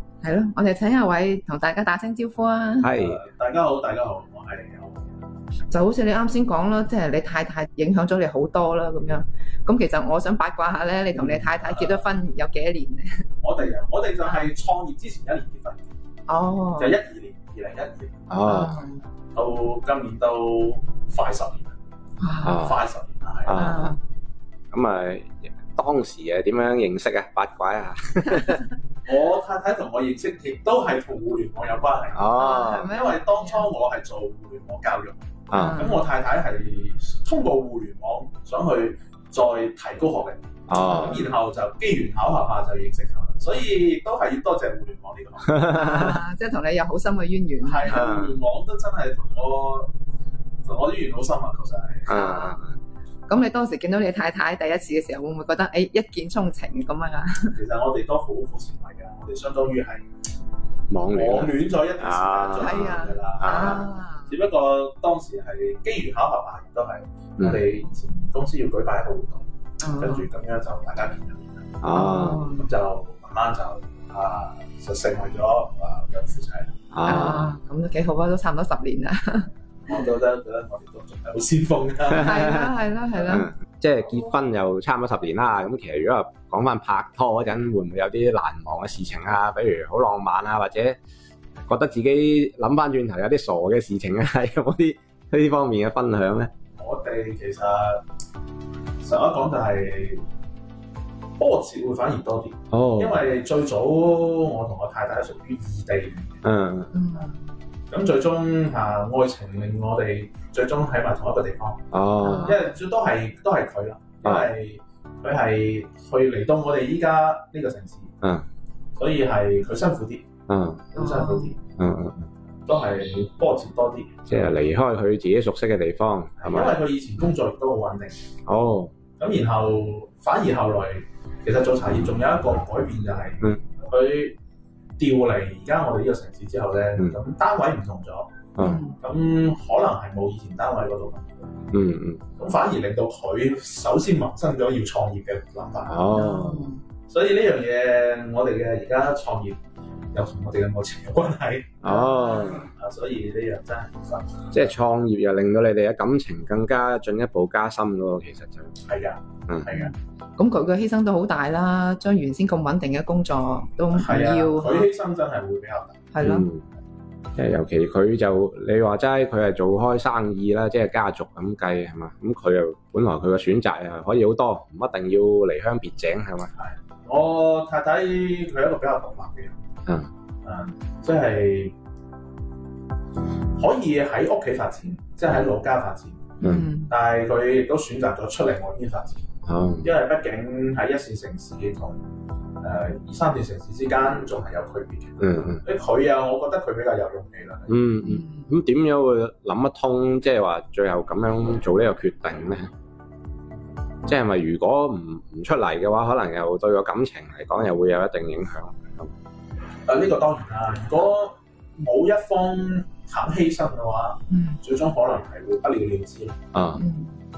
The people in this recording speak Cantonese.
係咯，我哋請阿偉同大家打聲招呼啊！係大家好，大家好，我係李歐。就好似你啱先講啦，即係你太太影響咗你好多啦咁樣。咁其實我想八卦下咧，你同你太太結咗婚有幾多年咧？我哋啊，我哋就係創業之前一年結婚，哦就，一二年，二零一二年哦，到今年都快十年啦，哇，啊快十年啦，哦係。啊，咁啊，當時啊點樣認識啊？八卦一下，我太太同我認識亦都係同互聯網有關係，哦係哦，咩因為當初我係做互聯網教育，嗯啊，咁我太太係通過互聯網想去再提高學歷，哦，咁然後就機緣巧合下就認識咗，所以亦都係要多謝互聯網呢個行業。啊即係同你有好深嘅淵源。係啊互聯網都真係同我同我啲緣好深啊，確實係。啊啊，咁你當時見到你太太第一次嘅時候，會唔會覺得誒、哎一見鍾情咁樣啊？其實我哋都好好前衞㗎，我哋相當於係網戀網啊戀咗一段時間係啊咗㗎啦。啊，啊，只不過當時係機緣巧合下，亦都係我嗯哋以前公司要舉辦一個活動，跟住哦咁樣就大家見咗面啦。啊咁就慢慢就啊就成為咗啊兩夫妻啦。啊，啊，咁都幾好啊，都差唔多十年啦。嗯我覺得覺得我哋都仲係好先鋒㗎。係啦，係啦，係啦。嗯即係結婚又差唔多十年啦。咁其實如果話講翻拍拖嗰陣，會唔會有啲難忘嘅事情啊？比如好浪漫啊，或者覺得自己諗翻轉頭有啲傻嘅事情啊， 有冇啲呢方面嘅分享咧？我哋其實實話講就係波折會反而多啲。哦因為最早我同我太太屬於異地，嗯嗯，咁最終啊愛情令我哋最終喺埋同一個地方，哦因為最多係都係佢啦，因啊為佢係去嚟到我哋依家呢個城市，嗯所以係佢辛苦啲，嗯咁辛苦啲，嗯嗯，都係波折多啲，即係離開佢自己熟悉嘅地方係嗯因為咪？佢以前工作亦都好穩定，哦咁然後反而後來其實做茶葉仲有一個改變就係嗯佢調嚟而家我哋呢個城市之後咧，嗯咁單位唔同咗。嗯嗯咁可能係冇以前單位嗰度嗯嗯咁，反而令到佢首先萌生咗要創業嘅諗法。嗯哦所以呢樣嘢，我哋嘅而家創業又同我哋嘅愛情有關係哦，啊，所以呢樣真係唔分即係創業又令到你哋嘅感情更加進一步加深咯。其實就係㗎，嗯係啊㗎，咁佢嘅犧牲都好大啦，將原先咁穩定嘅工作都唔要，係啊，佢係犧牲真係會比較大。咯，嗯，即係尤其佢就你話齋，佢係做開生意啦，即係家族咁計係嘛？咁佢又本來佢嘅選擇又可以好多，唔一定要離鄉別井係嘛？我太太佢係一個比較獨立嘅人，嗯嗯，即係可以喺屋企發展，即係喺老家發展，嗯但係佢亦都選擇咗出嚟外邊發展。哦，因為畢竟喺一線城市同誒二三線城市之間仲係有區別嘅。嗯嗯誒佢啊，我覺得佢比較有勇氣啦。嗯嗯。嗯咁點樣會諗得通？即係話最後咁樣做呢個決定咧？即係咪如果唔唔出嚟嘅話，可能又對個感情嚟講又會有一定影響。但呢個當然啦，如果冇一方肯犧牲嘅話，嗯最終可能係會不了了之。啊，嗯